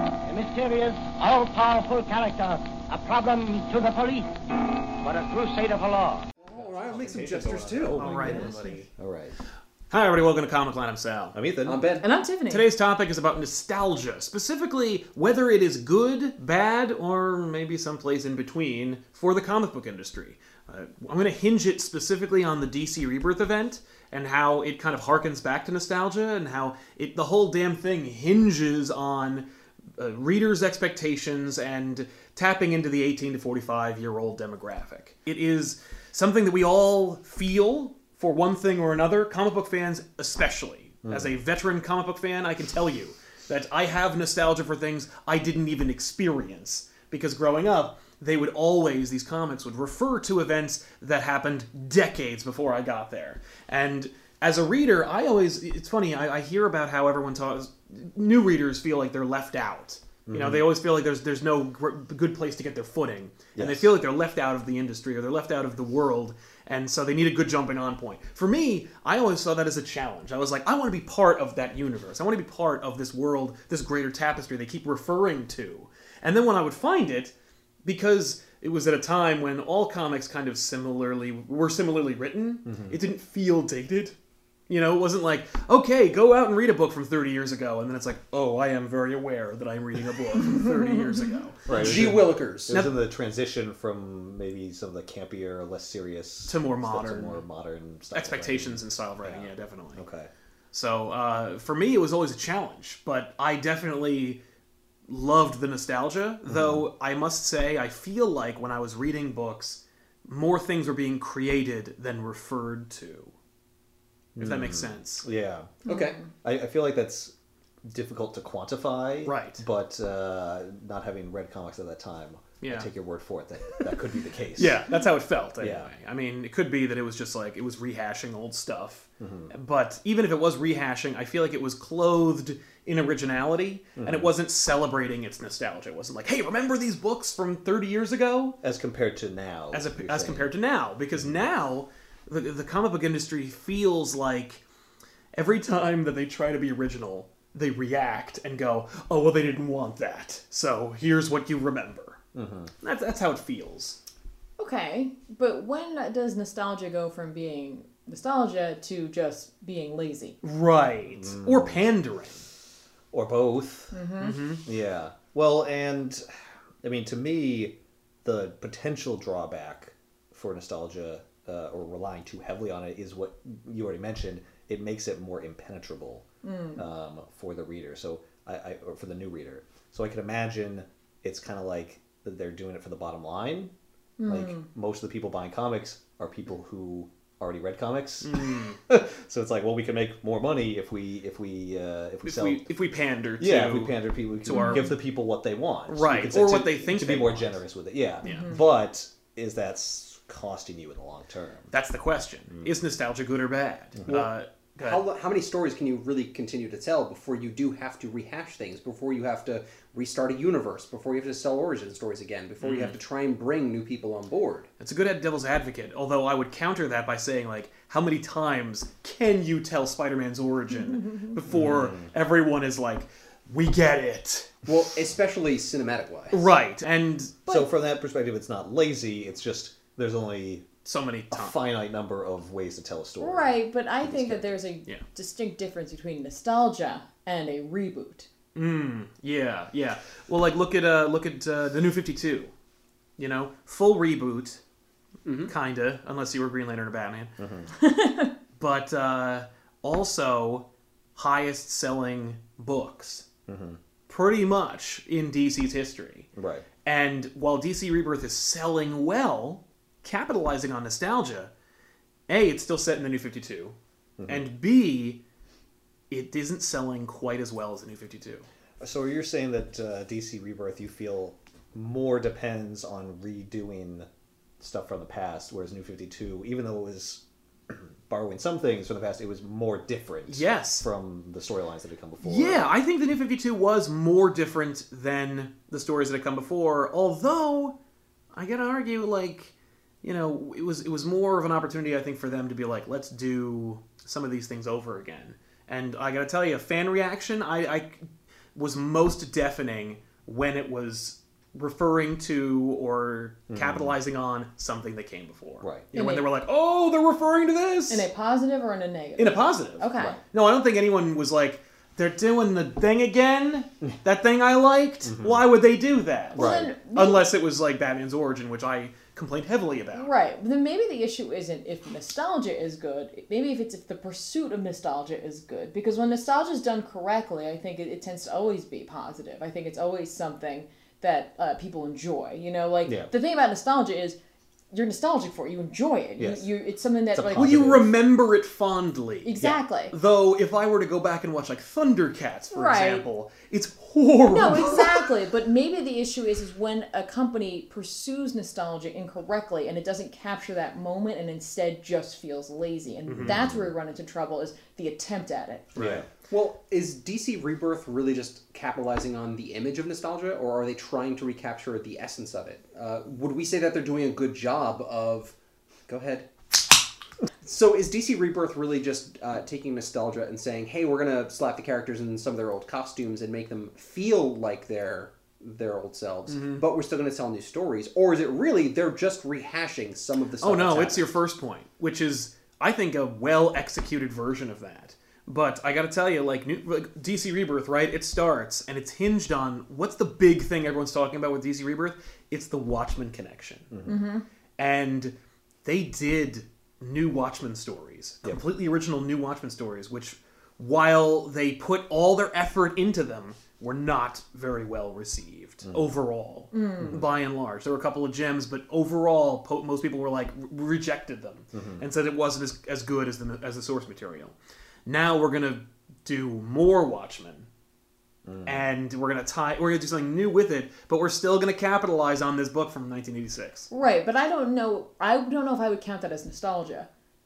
A mysterious, all-powerful character, a problem to the police, but a crusader for law. All right, I'll make some gestures too. All right. All right. Hi, everybody. Welcome to Comic Line. I'm Sal. I'm Ethan. I'm Ben. And I'm Tiffany. Today's topic is about nostalgia, specifically whether it is good, bad, or maybe someplace in between for the comic book industry. Uh, I'm going to hinge it specifically on the DC Rebirth event and how it kind of harkens back to nostalgia and how it the whole damn thing hinges on uh, readers' expectations and tapping into the 18 to 45 year old demographic. It is something that we all feel for one thing or another, comic book fans especially. As a veteran comic book fan, I can tell you that I have nostalgia for things I didn't even experience because growing up, they would always these comics would refer to events that happened decades before I got there. And as a reader, I always it's funny I, I hear about how everyone talks. New readers feel like they're left out. You know, they always feel like there's there's no gr- good place to get their footing, and they Yes. feel like they're left out of the industry or they're left out of the world, and so they need a good jumping on point. For me, I always saw that as a challenge. I was like, I want to be part of that universe. I want to be part of this world, this greater tapestry they keep referring to. And then when I would find it, because it was at a time when all comics kind of similarly were similarly written, Mm-hmm. it didn't feel dated. You know, it wasn't like, okay, go out and read a book from 30 years ago, and then it's like, oh, I am very aware that I'm reading a book from 30 years ago. Right. G. It Willikers. was in the transition from maybe some of the campier, or less serious To more stuff modern more modern stuff, right? Expectations and style of writing, yeah, definitely. Okay. So uh, for me, it was always a challenge, but I definitely loved the nostalgia. Though I must say, I feel like when I was reading books, more things were being created than referred to. If that makes sense. Yeah. Okay. I, I feel like that's difficult to quantify. Right. But uh, not having read comics at that time, Yeah. I take your word for it that that could be the case. Yeah, that's how it felt. Anyway. Yeah. I mean, it could be that it was just like it was rehashing old stuff. But even if it was rehashing, I feel like it was clothed in originality and it wasn't celebrating its nostalgia. It wasn't like, hey, remember these books from 30 years ago? As compared to now. as you're a, as saying. compared to now because Mm-hmm. now the, the comic book industry feels like every time that they try to be original they react and go oh well they didn't want that so here's what you remember Mm-hmm. that's, that's how it feels Okay, but when does nostalgia go from being nostalgia to just being lazy? right Mm. or pandering or both. Yeah. Well, and I mean, to me, the potential drawback for nostalgia uh, or relying too heavily on it is what you already mentioned. It makes it more impenetrable um, for the reader. So I, I or for the new reader. So I can imagine it's kind of like that they're doing it for the bottom line. Like most of the people buying comics are people who already read comics. so it's like, well, we can make more money if we if we uh, if we if sell we if we pander to yeah, if we pander to people, we can our- give the people what they want, You Right, could say or to- what they think to they be more want. generous with it. Yeah, but is that s- costing you in the long term? that's the question Mm. is nostalgia good or bad Mm-hmm. uh, go ahead. How, lo- how many stories can you really continue to tell before you do have to rehash things, before you have to restart a universe, before you have to sell origin stories again, before you have Mm. to try and bring new people on board? It's a good devil's advocate, although I would counter that by saying, like, how many times can you tell Spider Man's origin before everyone is like, we get it? Well, especially cinematic wise. Right. And so from that perspective, it's not lazy. It's just there's only so many a times. finite number of ways to tell a story. Right, but I think that there's a Yeah. distinct difference between nostalgia and a reboot. Yeah, yeah. Well, like, look at, uh, look at uh, the new 52. You know, full reboot, kinda, unless you were Green Lantern or Batman. but uh, also highest selling books, pretty much in DC's history. Right. And while DC Rebirth is selling well, capitalizing on nostalgia, A, it's still set in the New 52. And B, it isn't selling quite as well as the New 52. So you're saying that uh, DC Rebirth you feel more depends on redoing stuff from the past, whereas New Fifty Two, even though it was borrowing some things from the past, it was more different. Yes. From the storylines that had come before. Yeah, I think the New 52 was more different than the stories that had come before, although I gotta argue, like, you know, it was it was more of an opportunity, I think, for them to be like, let's do some of these things over again. And I gotta tell you, fan reaction, I, I was most deafening when it was referring to or capitalizing on something that came before. Hmm. Right. You know, And when it- they were like, oh, they're referring to this In a positive or in a negative? in a positive. Okay. Right. No, I don't think anyone was like, they're doing the thing again. That thing I liked. Mm-hmm. Why would they do that? Well, then maybe- Unless it was like Batman's origin, which I complained heavily about. Right. Then maybe the issue isn't if nostalgia is good. Maybe if it's if the pursuit of nostalgia is good. Because when nostalgia is done correctly, I think it, it tends to always be positive. I think it's always something that uh, people enjoy. You know, like Yeah. the thing about nostalgia is you're nostalgic for it. You enjoy it. Yes. You, you it's something that It's a like Well, you Positive. remember it fondly. exactly. Though, if I were to go back and watch like Thundercats, for Right. example, it's horrible. No, exactly. But maybe the issue is is when a company pursues nostalgia incorrectly and it doesn't capture that moment and instead just feels lazy. And Mm-hmm. that's where we run into trouble is the attempt at it. Yeah. Well, is DC Rebirth really just capitalizing on the image of nostalgia, or are they trying to recapture the essence of it? Uh, would we say that they're doing a good job of? Go ahead. So is DC Rebirth really just uh, taking nostalgia and saying, "Hey, we're gonna slap the characters in some of their old costumes and make them feel like they're their old selves, Mm-hmm. but we're still gonna tell new stories"? Or is it really they're just rehashing some of the? Stuff Oh no, that's it's your first point, which is I think a well executed version of that. But I got to tell you, like, new, like DC Rebirth, right? It starts and it's hinged on what's the big thing everyone's talking about with DC Rebirth? It's the Watchmen connection, and they did new Watchmen stories, completely original new Watchmen stories, which while they put all their effort into them, were not very well received overall, by and large. There were a couple of gems, but overall, po- most people were like re- rejected them and said it wasn't as, as good as the as the source material. Now we're gonna do more Watchmen, and we're gonna tie we're gonna do something new with it, but we're still gonna capitalize on this book from 1986. Right, but I don't know I don't know if I would count that as nostalgia.